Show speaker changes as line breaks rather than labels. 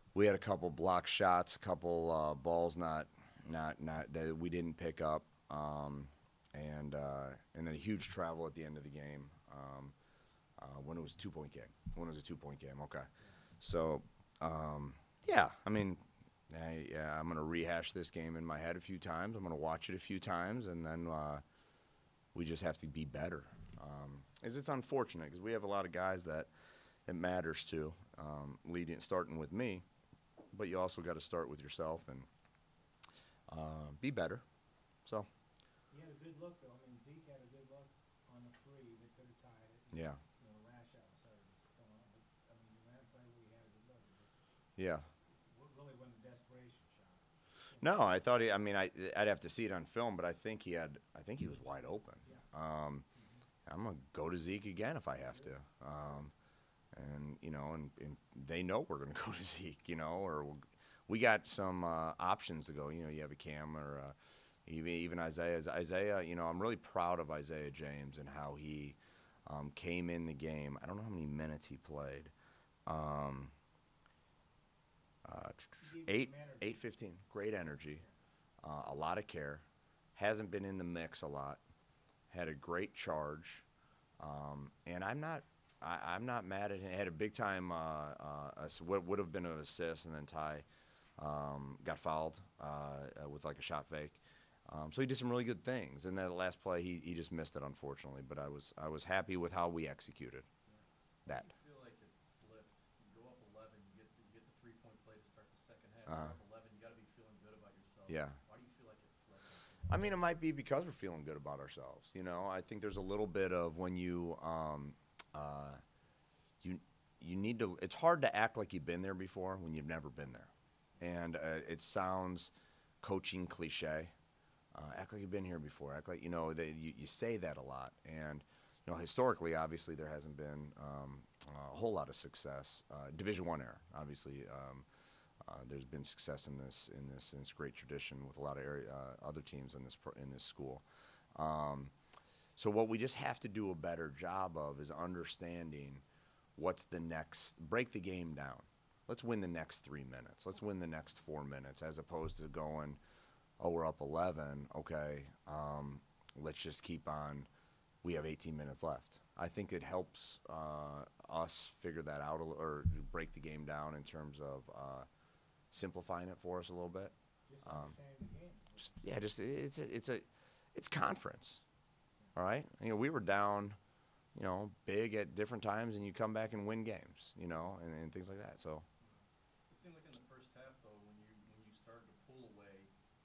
we had a couple block shots, a couple uh, balls not not not that we didn't pick up, um, and uh, and then a huge travel at the end of the game um, uh, when it was a two point game. When it was a two point game, okay. So um, yeah, I mean. I, yeah, I'm gonna rehash this game in my head a few times. I'm gonna watch it a few times, and then uh, we just have to be better. Um, is it's unfortunate because we have a lot of guys that it matters to, um, leading starting with me, but you also got to start with yourself and uh, be better. So
He had a good look, though. I mean, Zeke had a good look on the three. They could have tied it.
yeah,
You know, the last shot was started to come on, but, I mean, the man play, we had a good look.
Yeah.
really wasn't a desperation shot.
No, I thought he. I mean, I I'd have to see it on film, but I think he had. I think he was wide open. Yeah. Um, I'm gonna go to Zeke again if I have to. Um, and you know, and, and they know we're gonna go to Zeke. You know, or we'll, we got some uh, options to go. You know, you have a Cam or uh, even even Isaiah. Isaiah, you know, I'm really proud of Isaiah James and how he um, came in the game. I don't know how many minutes he played. Um, uh, eight, eight fifteen. Great energy, uh, a lot of care. Hasn't been in the mix a lot. Had a great charge, um, and I'm not. I, I'm not mad at him. Had a big time. Uh, uh, what would have been an assist, and then Ty um, got fouled uh, uh, with like a shot fake. Um, so he did some really good things. And the last play, he, he just missed it, unfortunately. But I was I was happy with how we executed that.
I feel like it flipped. You go up 11, you get the, you get the three point play to start the second half.
Uh-huh.
Up 11, you got to be feeling good about yourself.
Yeah.
Why do you feel like it flipped?
I mean, it might be because we're feeling good about ourselves. You know, I think there's a little bit of when you, um, uh, you, you need to. It's hard to act like you've been there before when you've never been there, and uh, it sounds coaching cliche. Uh, act like you've been here before. Act like you know that you, you say that a lot, and you know historically, obviously, there hasn't been um, a whole lot of success. Uh, Division One era, obviously. Um, uh, there's been success in this in this in this great tradition with a lot of area, uh, other teams in this in this school. Um, so what we just have to do a better job of is understanding what's the next. Break the game down. Let's win the next three minutes. Let's win the next four minutes, as opposed to going, oh, we're up 11. Okay, um, let's just keep on. We have 18 minutes left. I think it helps uh, us figure that out or break the game down in terms of uh, simplifying it for us a little bit.
Just
Um,
understanding the game.
Just yeah, just it's a, it's a it's conference. All right, you know we were down, you know, big at different times, and you come back and win games, you know, and, and things like that. So
It seemed like in the first half, though, when you when you started to pull away,